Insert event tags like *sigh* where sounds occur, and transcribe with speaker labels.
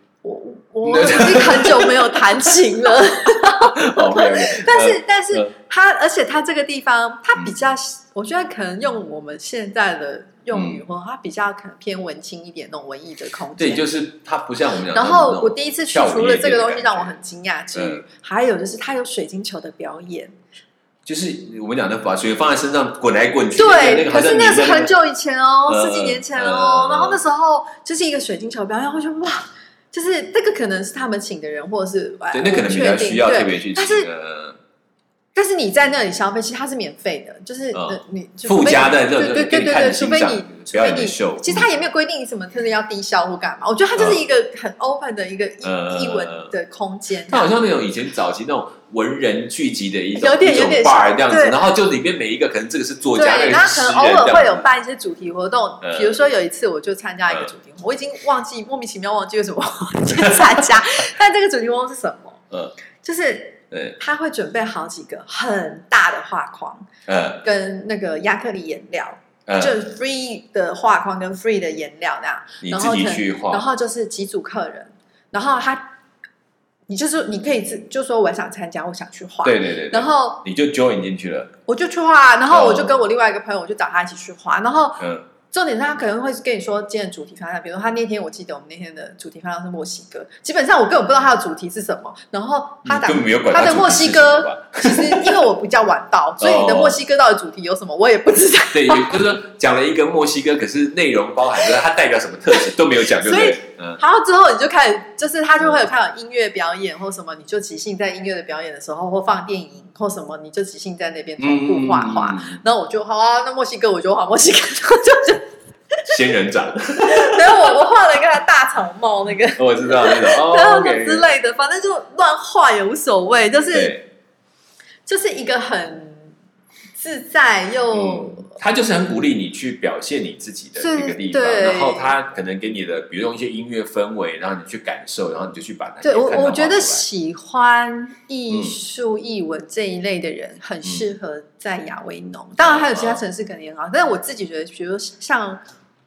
Speaker 1: 我我已经很久没有弹琴了，
Speaker 2: OK OK，
Speaker 1: 但是但是
Speaker 2: 嗯
Speaker 1: 它，而且它这个地方，它比较，我觉得可能用我们现在的用语，或它比较可能偏文青一点那种文艺的空
Speaker 2: 嗯对，
Speaker 1: 间。
Speaker 2: 就是它不像我们讲的
Speaker 1: 然
Speaker 2: 那种。
Speaker 1: 后我第一次去
Speaker 2: 跳舞，
Speaker 1: 除了这个东西让我
Speaker 2: 夜店的感觉
Speaker 1: 很惊讶之
Speaker 2: 嗯
Speaker 1: 余，还有就是它有水晶球的表演，
Speaker 2: 就是我们讲的把水放在身上滚来滚去，那
Speaker 1: 对，
Speaker 2: 个
Speaker 1: 可
Speaker 2: 好像
Speaker 1: 是
Speaker 2: 你
Speaker 1: 那
Speaker 2: 在
Speaker 1: 是很久以前哦，
Speaker 2: 嗯
Speaker 1: 十几年前
Speaker 2: 嗯
Speaker 1: 哦
Speaker 2: 嗯。
Speaker 1: 然后那时候就是一个水晶球表演，我觉得哇，就是那个可能是他们请的人，或者是哎
Speaker 2: 对，那可能比较需要
Speaker 1: 对
Speaker 2: 特别去，
Speaker 1: 但是
Speaker 2: 呃
Speaker 1: 但是你在那里消费，其实它是免费的，就是、
Speaker 2: 嗯
Speaker 1: 呃你就
Speaker 2: 附加
Speaker 1: 除非
Speaker 2: 在这种
Speaker 1: 对
Speaker 2: 给
Speaker 1: 对
Speaker 2: 你
Speaker 1: 对
Speaker 2: 看
Speaker 1: 对，
Speaker 2: 欣
Speaker 1: 除非
Speaker 2: 赏
Speaker 1: 你除
Speaker 2: 表
Speaker 1: 非
Speaker 2: 演的
Speaker 1: 你，
Speaker 2: 秀，嗯
Speaker 1: 其实它也没有规定你什么特别要低消或干嘛，我觉得它就是一个很 open 的一个
Speaker 2: 嗯嗯嗯嗯嗯
Speaker 1: 一一文的空间。
Speaker 2: 它好像那种以前早期那种文人聚集的一种
Speaker 1: 有点
Speaker 2: 一种
Speaker 1: 有点
Speaker 2: bar
Speaker 1: 像
Speaker 2: 这样子，
Speaker 1: 对
Speaker 2: 然后就里面每一个可能这个是作家，
Speaker 1: 对，
Speaker 2: 那
Speaker 1: 那
Speaker 2: 个是
Speaker 1: 可
Speaker 2: 诗
Speaker 1: 能
Speaker 2: 人
Speaker 1: 偶尔会
Speaker 2: 这
Speaker 1: 有
Speaker 2: 样子
Speaker 1: 办一些主题活动
Speaker 2: 嗯，
Speaker 1: 比如说有一次我就参加一个主题活动，我已经忘记莫名其妙忘记为什么我去参
Speaker 2: *laughs*
Speaker 1: 加，但这个主题活动是什么？
Speaker 2: 嗯
Speaker 1: 就是
Speaker 2: 对
Speaker 1: 他会准备好几个很大的画框
Speaker 2: 嗯
Speaker 1: 跟那个亚克力颜料，就
Speaker 2: 嗯，
Speaker 1: 是 free 的画框跟 free 的颜料那样，
Speaker 2: 你
Speaker 1: 然
Speaker 2: 自
Speaker 1: 后
Speaker 2: 己
Speaker 1: 可能
Speaker 2: 去
Speaker 1: 然
Speaker 2: 画，
Speaker 1: 后就是几组客人，然后他。你就是你可以自就说我想参加，我想去画，
Speaker 2: 对对对，对
Speaker 1: 然后
Speaker 2: 你就 join 进去了，
Speaker 1: 我就去画，然后我就
Speaker 2: 哦
Speaker 1: 跟我另外一个朋友，我就找他一起去画，然后
Speaker 2: 嗯，
Speaker 1: 重点是他可能会跟你说今天的主题方向，比如说他那天我记得我们那天的主题方向是墨西哥，基本上我根本不知道他的主题是什么。然后他
Speaker 2: 你
Speaker 1: 打
Speaker 2: 根本没有管
Speaker 1: 他的
Speaker 2: 主题
Speaker 1: 墨西
Speaker 2: 是什么
Speaker 1: 哥
Speaker 2: 吧，
Speaker 1: 其实因为我比较晚到，所以你的墨西哥到底主题有什么我也不知道。
Speaker 2: 对，也就是说讲了一个墨西哥，可是内容包含 *laughs* 着它代表什么特质都没有讲，对不
Speaker 1: 所
Speaker 2: 对
Speaker 1: 以？
Speaker 2: 嗯，
Speaker 1: 然后之后你就开始，就是他就会有看有音乐表演或什么，你就即兴在音乐的表演的时候或放电影或什么，你就即兴在那边同步画画。
Speaker 2: 嗯，
Speaker 1: 然后我就好啊，那墨西哥我就画墨西哥， *laughs* 然后就
Speaker 2: 仙人掌， *laughs* 哦
Speaker 1: 就，然后我我画了一个大草帽那个。
Speaker 2: 我知道那种，
Speaker 1: *laughs* 然
Speaker 2: 哦
Speaker 1: 后 *laughs*
Speaker 2: OK，
Speaker 1: 之类的，反正就乱画也无所谓，就是
Speaker 2: 对，
Speaker 1: 就是一个很自在又、
Speaker 2: 嗯，他就是很鼓励你去表现你自己的一个地方，
Speaker 1: 是对
Speaker 2: 然后他可能给你的，比如用一些音乐氛围，然后你去感受，然后你就去把它
Speaker 1: 对我
Speaker 2: 看到
Speaker 1: 我觉
Speaker 2: 画
Speaker 1: 得
Speaker 2: 出来
Speaker 1: 喜欢艺
Speaker 2: 嗯
Speaker 1: 术、艺文这一类的人，很适合在亚维农。当
Speaker 2: 哦
Speaker 1: 然还有其他城市可能也很好，但是我自己觉得，比如像